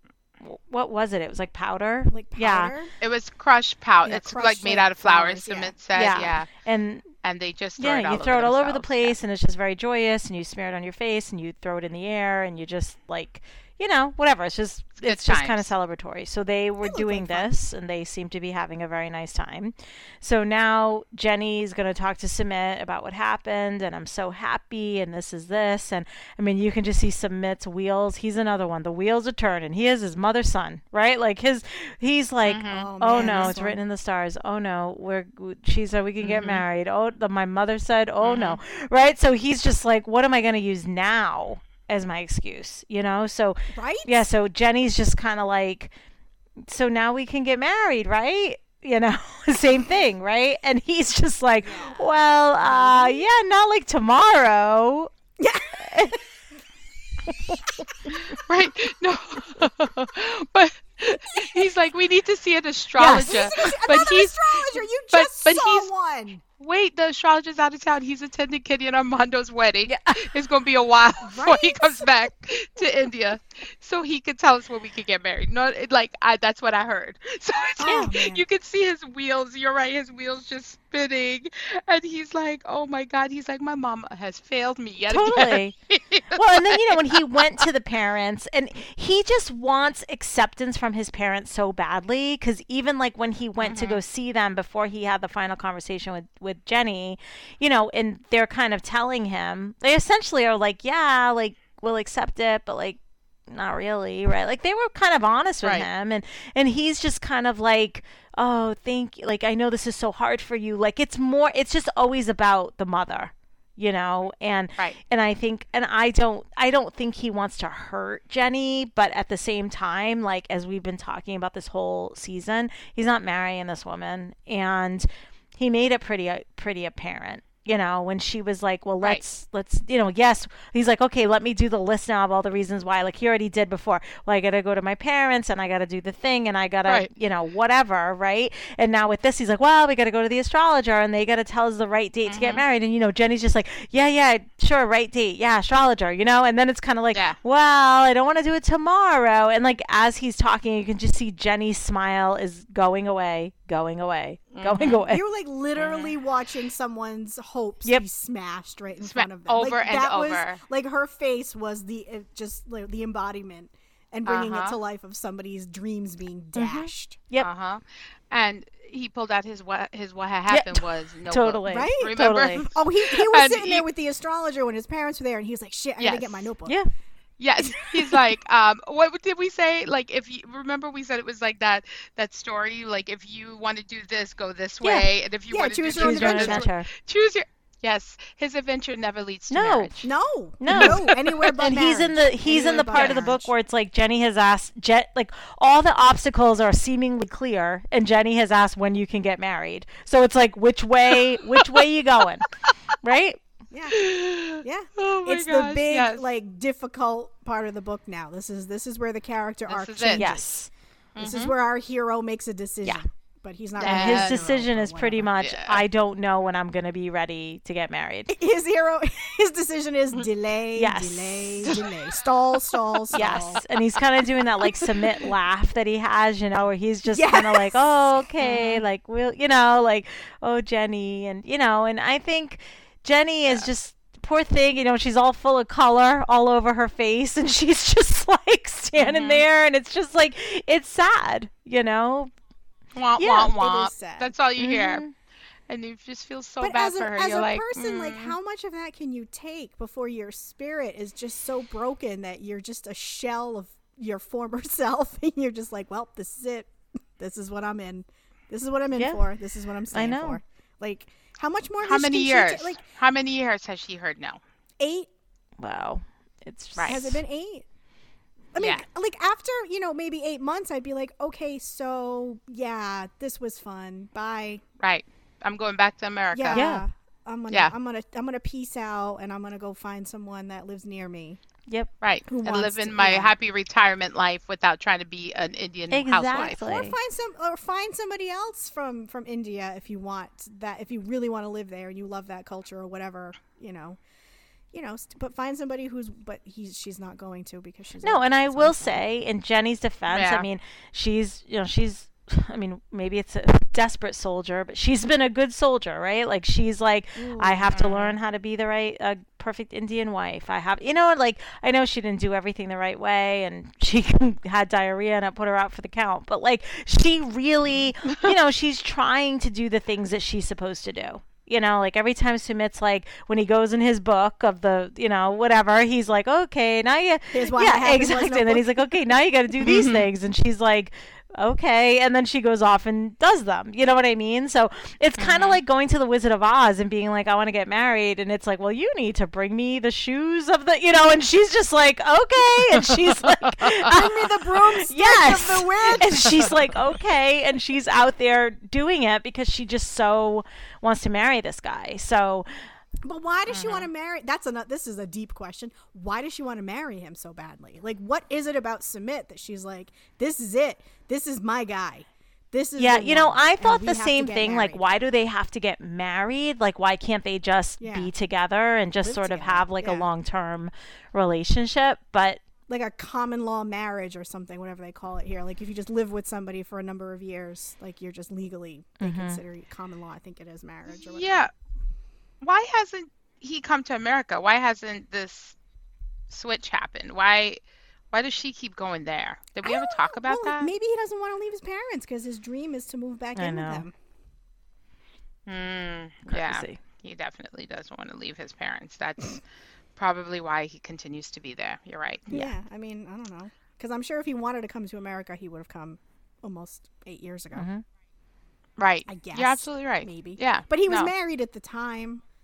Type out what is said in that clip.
what was it? It was like powder. Like Yeah. It was crushed powder. Yeah, it's crushed, like made out of flowers, flowers, yeah. Said. Yeah. Yeah. and And they just throw yeah, it all you throw it over all over the themselves. Yeah. place, and it's just very joyous. And you smear it on your face, and you throw it in the air, and you just like, you know, whatever. It's just good it's just kind of celebratory. So they were look like doing fun. this, and they seem to be having a very nice time. So now Jenny's going to talk to Sumit about what happened, and I'm so happy, and this is this, and I mean, you can just see Sumit's wheels. He's another one. The wheels are turning. He is his mother's son, right? Like his, he's like. Mhm. Oh man, no, it's one. written in the stars. Oh no, we're she said we can get Mhm. married. Oh, the, my mother said, oh no, right? So he's just like, what am I going to use now as my excuse? You know? So Right? yeah, so Jenny's just kind of like, so now we can get married, right? You know, same thing, right? And he's just like, well, uh, yeah, not like tomorrow. Yeah. Right? No. but he's like, we need to see an astrologer. Another But he's astrologer. You but- just but saw he's- one. Wait, the astrologer's out of town. He's attending Kitty and Armando's wedding. Yeah. It's gonna be a while before he comes back to India, so he could tell us when we could get married. No, like I, that's what I heard. So it's Oh, you could see his wheels. You're right, his wheels just spinning, and he's like, "Oh my God!" He's like, "My mom has failed me yet again." Totally. well, and then you know when he went to the parents, and he just wants acceptance from his parents so badly because even like when he went to go mm-hmm. see them before he had the final conversation with with Jenny, you know, and they're kind of telling him they essentially are like, yeah, like we'll accept it, but like not really, right? Like they were kind of honest with Right. him, and and he's just kind of like, oh, thank you. Like I know this is so hard for you. Like it's more. It's just always about the mother you know and Right. and i think and i don't i don't think he wants to hurt jenny but at the same time like as we've been talking about this whole season he's not marrying this woman and he made it pretty uh, pretty apparent you know when she was like well let's let's you know yes. He's like okay let me do the list now of all the reasons why like he already did before. Well i gotta go to my parents and i gotta do the thing and i gotta Right. you know whatever right? And now with this he's like well we gotta go to the astrologer and they gotta tell us the right date to get Mhm. married. And you know jenny's just like yeah yeah sure right date. Yeah astrologer you know? And then it's kind of like Yeah. well i don't want to do it tomorrow. And like as he's talking you can just see jenny's smile is going away going away going Mhm. away You were like literally watching someone's hopes Yep. be smashed right in Sma- front of them. over like, and that was, over. like her face was the it just like, the embodiment and bringing it Uh-huh. to life of somebody's dreams being dashed. Yep. Uh huh. And he pulled out his what his what had happened was notebook. totally Right? Remember? Totally. Oh, he, he was And sitting he- there with the astrologer when his parents were there, and he was like, "Shit, I gotta get my notebook." yeah Yes, he's like, um, what did we say? Like, if you remember, we said it was like that that story. Like, if you want to do this, go this Yeah. way, and if you Yeah, want to choose this, your own choose your own adventure. adventure choose your. Yes, his adventure never leads to No. marriage. No, No. No, anywhere but and he's in the marriage. he's in the part of the book where it's like Jenny has asked Jet like all the obstacles are seemingly clear and Jenny has asked when you can get married. So it's like which way which way you going? Right? Yeah, yeah. Oh my it's the big yes. like difficult part of the book now. This is this is where the character This arc is it. changes. Yes. This is mm-hmm. where our hero makes a decision. Yeah. But he's not. And really And a his decision is pretty much Yeah. I don't know when I'm going to be ready to get married. his hero. His decision is delay, Yes. delay, delay, stall, stall, stall. Yes, and he's kind of doing that like Sumit laugh that he has, you know, where he's just Yes. kind of like, oh, okay, mm-hmm. like we'll, you know, like, oh, Jenny, and you know, and I think Jenny is just poor thing, you know, she's all full of color all over her face, and she's just like standing there, and it's just like it's sad, you know. Womp Yeah, womp womp. sad. That's all you hear, Mhm. and you just feel so but bad as a, for her. as You're a like, person, like mm. how much of that can you take before your spirit is just so broken that you're just a shell of your former self, and you're just like, well, this is it. This is what I'm in. This is what I'm in Yeah. for. This is what I'm staying know. for. Like, how much more? how many can she years? like how many years has she heard no? eight. Wow, it's just, Right. Has it been eight? I mean, Yeah. like after you know maybe eight months, I'd be like, okay, so yeah, this was fun. Bye. Right. I'm going back to America. Yeah. Yeah. I'm gonna, Yeah. I'm gonna, I'm gonna peace out, and I'm gonna go find someone that lives near me. Yep, Right. Who and wants live to- in my yeah. happy retirement life without trying to be an Indian housewife. exactly. Or find some, or find somebody else from from India if you want that. If you really want to live there and you love that culture or whatever, you know, you know. But find somebody who's, but he's, she's not going to because she's No, and I will say, in Jenny's defense, Yeah. I mean, she's, you know, she's, I mean, maybe it's a desperate soldier, but she's been a good soldier, right? Like, she's like, I have to learn how to be the right, uh, perfect Indian wife. I have, you know, like, I know she didn't do everything the right way and she had diarrhea and I put her out for the count, but like, she really, you know, she's trying to do the things that she's supposed to do. You know, like every time Sumit's like when he goes in his book of the, you know, whatever, he's like, okay, now you, Here's why yeah, exactly. no And then he's like, okay, now you got to do these things, and she's like, okay, and then she goes off and does them. You know what I mean? So it's kind of like going to the Wizard of Oz and being like, I want to get married, and it's like, well, you need to bring me the shoes of the, you know, and she's just like, okay, and she's like, Bring me the broomstick yes, of the witch. and she's like, okay, and she's out there doing it because she just so wants to marry this guy. So But why does she want Mm-hmm. to marry? That's a this is a deep question. Why does she want to marry him so badly? Like, what is it about Sumit that she's like, this is it. This is my guy. This is Yeah, the you know, I thought the same get thing. Like, why do they have to get married? Like, why can't they just Yeah. be together and just Live sort of have like a long term relationship? But like a common law marriage or something, whatever they call it here. Like if you just live with somebody for a number of years, like you're just legally they Mm-hmm. consider it common law. I think it is marriage. Or whatever. Yeah. Why hasn't he come to America? Why hasn't this switch happened? Why why does she keep going there? Did we I ever talk about Well, that? Maybe he doesn't want to leave his parents because his dream is to move back I in know. with them. Mm, yeah. Crazy. He definitely doesn't want to leave his parents. That's probably why he continues to be there. You're right. Yeah. I mean, I don't know. Because I'm sure if he wanted to come to America, he would have come almost eight years ago. Mm-hmm. Right. I guess. You're absolutely right. Maybe. Yeah. But he was no. married at the time.